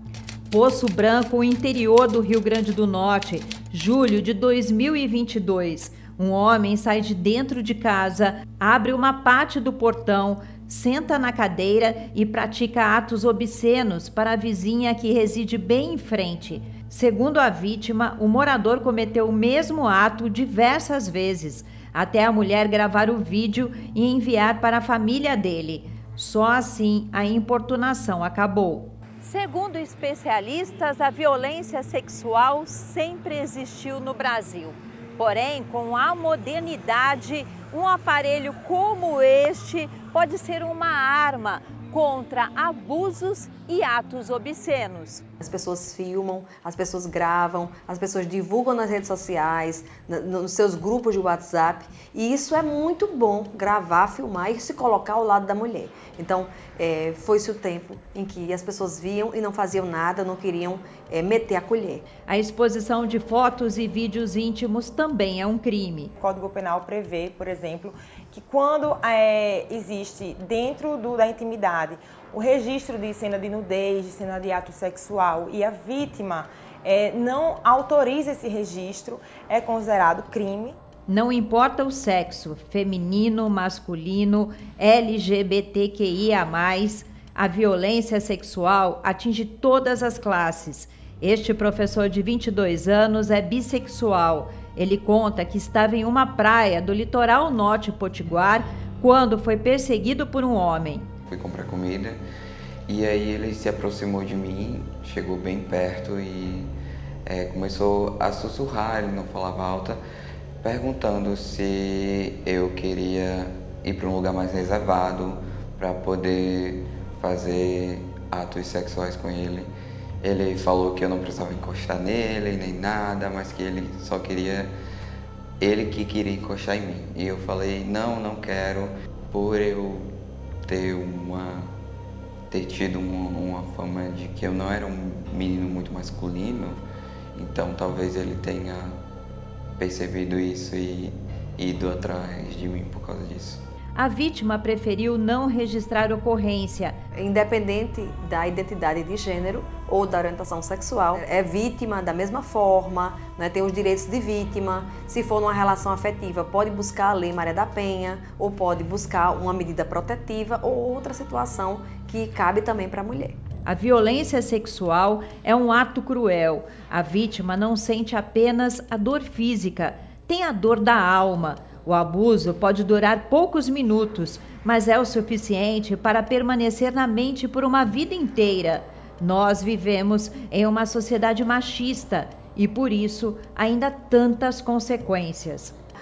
Poço Branco, interior do Rio Grande do Norte, julho de 2022. Um homem sai de dentro de casa, abre uma parte do portão, senta na cadeira e pratica atos obscenos para a vizinha que reside bem em frente. Segundo a vítima, o morador cometeu o mesmo ato diversas vezes, até a mulher gravar o vídeo e enviar para a família dele. Só assim a importunação acabou. Segundo especialistas, a violência sexual sempre existiu no Brasil. Porém, com a modernidade, um aparelho como este pode ser uma arma contra abusos e atos obscenos. As pessoas filmam, as pessoas gravam, as pessoas divulgam nas redes sociais, nos seus grupos de WhatsApp, e isso é muito bom, gravar, filmar e se colocar ao lado da mulher. Então, é, foi-se o tempo em que as pessoas viam e não faziam nada, não queriam é, meter a colher. A exposição de fotos e vídeos íntimos também é um crime. O Código Penal prevê, por exemplo, que quando é, existe dentro do, da intimidade o registro de cena de nudez, de cena de ato sexual e a vítima é, não autoriza esse registro, é considerado crime. Não importa o sexo, feminino, masculino, LGBTQIA, a violência sexual atinge todas as classes. Este professor de 22 anos é bissexual. Ele conta que estava em uma praia do litoral norte potiguar quando foi perseguido por um homem. Fui comprar comida e aí ele se aproximou de mim, chegou bem perto e é, começou a sussurrar, ele não falava alta, perguntando se eu queria ir para um lugar mais reservado para poder fazer atos sexuais com ele. Ele falou que eu não precisava encostar nele nem nada, mas que ele só queria ele que queria encostar em mim. E eu falei: "Não, não quero", por eu ter uma ter tido uma, uma fama de que eu não era um menino muito masculino, então talvez ele tenha percebido isso e ido atrás de mim por causa disso. A vítima preferiu não registrar ocorrência. Independente da identidade de gênero ou da orientação sexual, é vítima da mesma forma, né, tem os direitos de vítima. Se for numa relação afetiva, pode buscar a Lei Maria da Penha ou pode buscar uma medida protetiva ou outra situação que cabe também para a mulher. A violência sexual é um ato cruel. A vítima não sente apenas a dor física, tem a dor da alma o abuso pode durar poucos minutos, mas é o suficiente para permanecer na mente por uma vida inteira. Nós vivemos em uma sociedade machista e por isso ainda tantas consequências.